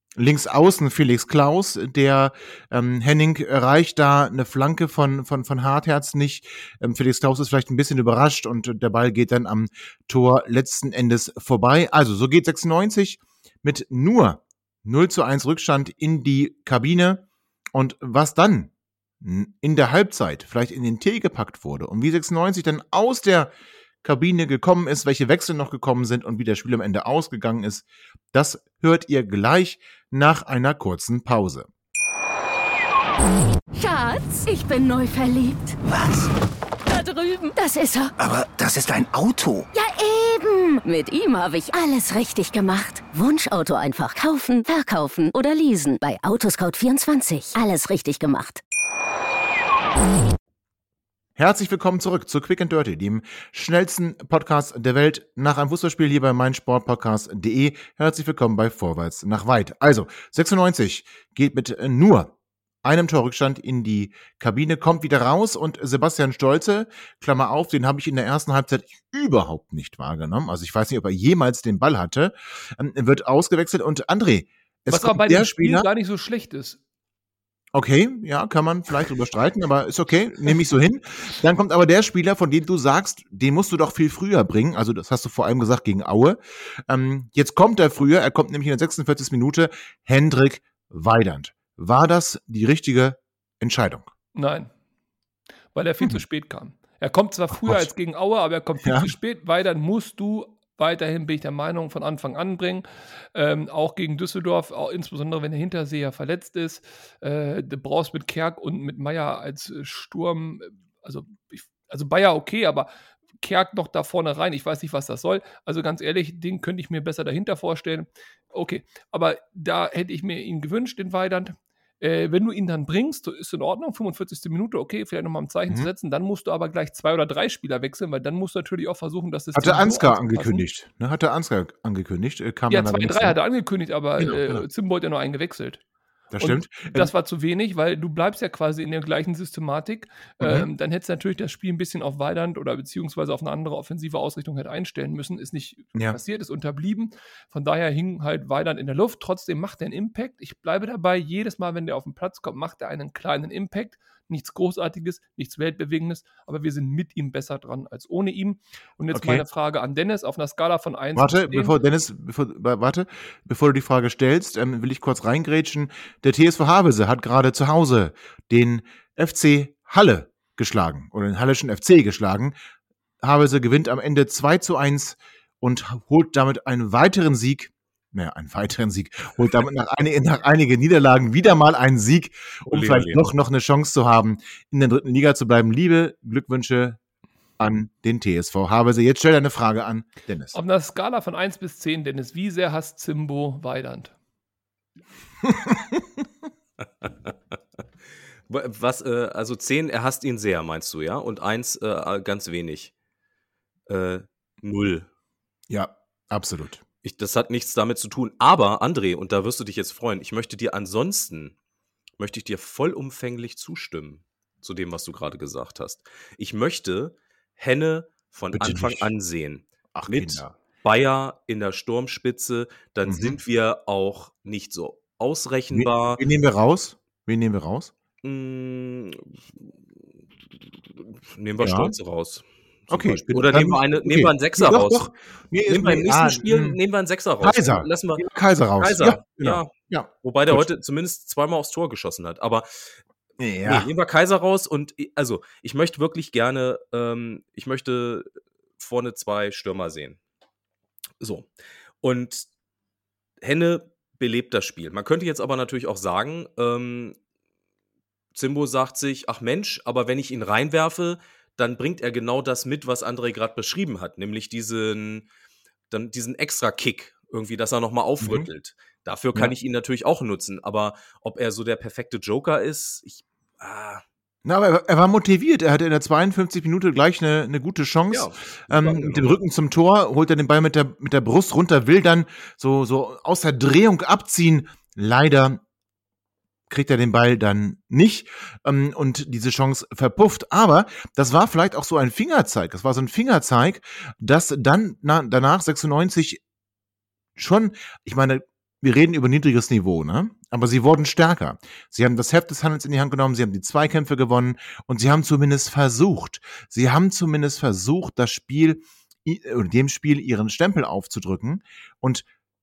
links außen Felix Klaus, der ähm, Henning erreicht da eine Flanke von, von, von Hartherz nicht. Ähm, Felix Klaus ist vielleicht ein bisschen überrascht und der Ball geht dann am Tor letzten Endes vorbei. Also, so geht 96 mit nur 0 zu 1 Rückstand in die Kabine. Und was dann in der Halbzeit vielleicht in den Tee gepackt wurde und wie 96 dann aus der Kabine gekommen ist, welche Wechsel noch gekommen sind und wie das Spiel am Ende ausgegangen ist, das hört ihr gleich nach einer kurzen Pause. Schatz, ich bin neu verliebt. Was? Da drüben. Das ist er. Aber das ist ein Auto. Ja, eben. Mit ihm habe ich alles richtig gemacht. Wunschauto einfach kaufen, verkaufen oder leasen. Bei Autoscout24. Alles richtig gemacht. Herzlich willkommen zurück zu Quick and Dirty, dem schnellsten Podcast der Welt nach einem Fußballspiel hier bei meinsportpodcast.de. Herzlich willkommen bei Vorwärts nach Weit. Also, 96 geht mit nur einem Torrückstand in die Kabine, kommt wieder raus und Sebastian Stolze, Klammer auf, den habe ich in der ersten Halbzeit überhaupt nicht wahrgenommen. Also ich weiß nicht, ob er jemals den Ball hatte, ähm, wird ausgewechselt und André, es Was aber bei dem Spiel Spieler, gar nicht so schlecht ist. Okay, ja, kann man vielleicht drüber streiten, aber ist okay, nehme ich so hin. Dann kommt aber der Spieler, von dem du sagst, den musst du doch viel früher bringen. Also das hast du vor allem gesagt gegen Aue. Ähm, jetzt kommt er früher, er kommt nämlich in der 46. Minute, Hendrik Weidand. War das die richtige Entscheidung? Nein, weil er viel hm. zu spät kam. Er kommt zwar früher als gegen Aue, aber er kommt viel ja. zu spät. Weidand musst du weiterhin, bin ich der Meinung, von Anfang an bringen. Ähm, auch gegen Düsseldorf, auch insbesondere wenn der Hinterseher verletzt ist. Äh, du brauchst mit Kerk und mit Meier als äh, Sturm, äh, also, ich, also Bayer okay, aber Kerk noch da vorne rein. Ich weiß nicht, was das soll. Also ganz ehrlich, den könnte ich mir besser dahinter vorstellen. Okay, aber da hätte ich mir ihn gewünscht, den Weidand. Äh, wenn du ihn dann bringst, ist in Ordnung, 45. Minute, okay, vielleicht nochmal ein Zeichen mhm. zu setzen, dann musst du aber gleich zwei oder drei Spieler wechseln, weil dann musst du natürlich auch versuchen, dass es. Hat der Ansgar so angekündigt, ne? Hat der Ansgar angekündigt, äh, kam Ja, zwei, drei hat er angekündigt, aber genau, äh, genau. Zimbo hat ja noch einen gewechselt. Das stimmt. Und das war zu wenig, weil du bleibst ja quasi in der gleichen Systematik. Mhm. Ähm, dann hättest du natürlich das Spiel ein bisschen auf Weidand oder beziehungsweise auf eine andere offensive Ausrichtung halt einstellen müssen. Ist nicht ja. passiert, ist unterblieben. Von daher hing halt Weidand in der Luft. Trotzdem macht er einen Impact. Ich bleibe dabei, jedes Mal, wenn der auf den Platz kommt, macht er einen kleinen Impact nichts Großartiges, nichts Weltbewegendes, aber wir sind mit ihm besser dran als ohne ihn. Und jetzt okay. meine Frage an Dennis auf einer Skala von 1 Warte, bevor Dennis, bevor, warte, bevor du die Frage stellst, ähm, will ich kurz reingrätschen. Der TSV Havelse hat gerade zu Hause den FC Halle geschlagen oder den Hallischen FC geschlagen. Havelse gewinnt am Ende 2 zu 1 und holt damit einen weiteren Sieg naja, einen weiteren Sieg, holt damit nach, ein, nach einigen Niederlagen wieder mal einen Sieg, um vielleicht noch, noch eine Chance zu haben, in der dritten Liga zu bleiben. Liebe Glückwünsche an den TSV Havelse. Jetzt stell deine Frage an Dennis. Auf einer Skala von 1 bis 10, Dennis, wie sehr hasst Zimbo Weidand? Was, äh, also 10, er hasst ihn sehr, meinst du, ja? Und 1 äh, ganz wenig. Äh, null. Ja, absolut. Ich, das hat nichts damit zu tun. Aber, André, und da wirst du dich jetzt freuen, ich möchte dir ansonsten, möchte ich dir vollumfänglich zustimmen zu dem, was du gerade gesagt hast. Ich möchte Henne von Bitte Anfang nicht. an sehen. Ach, mit Kinder. Bayer in der Sturmspitze, dann mhm. sind wir auch nicht so ausrechenbar. Wen, wen nehmen wir raus? Wen nehmen wir raus? Hm, nehmen wir ja. Stolze raus. Okay. Beispiel. Oder nehmen wir, eine, okay. nehmen wir einen Sechser doch, raus. Doch. Nehmen wir im nächsten ah, Spiel hm. nehmen wir einen Sechser raus. Kaiser. Lassen wir Kaiser raus. Kaiser, ja. Genau. ja. ja. Wobei der Gut. heute zumindest zweimal aufs Tor geschossen hat. Aber ja. nee, nehmen wir Kaiser raus und also ich möchte wirklich gerne, ähm, ich möchte vorne zwei Stürmer sehen. So. Und Henne belebt das Spiel. Man könnte jetzt aber natürlich auch sagen, ähm, Zimbo sagt sich, ach Mensch, aber wenn ich ihn reinwerfe, dann bringt er genau das mit, was André gerade beschrieben hat, nämlich diesen, dann diesen extra Kick, irgendwie, dass er nochmal mhm. aufrüttelt. Mhm. Dafür kann ja. ich ihn natürlich auch nutzen, aber ob er so der perfekte Joker ist, ich. Ah. Na, aber er war motiviert. Er hatte in der 52 Minute gleich eine, eine gute Chance. Ja, ähm, mit dem Rücken zum Tor, holt er den Ball mit der, mit der Brust runter, will dann so, so aus der Drehung abziehen. Leider kriegt er den Ball dann nicht ähm, und diese Chance verpufft. Aber das war vielleicht auch so ein Fingerzeig. Das war so ein Fingerzeig, dass dann na, danach 96 schon, ich meine, wir reden über niedriges Niveau, ne? Aber sie wurden stärker. Sie haben das Heft des Handels in die Hand genommen, sie haben die Zweikämpfe gewonnen und sie haben zumindest versucht, sie haben zumindest versucht, das Spiel, dem Spiel ihren Stempel aufzudrücken. Und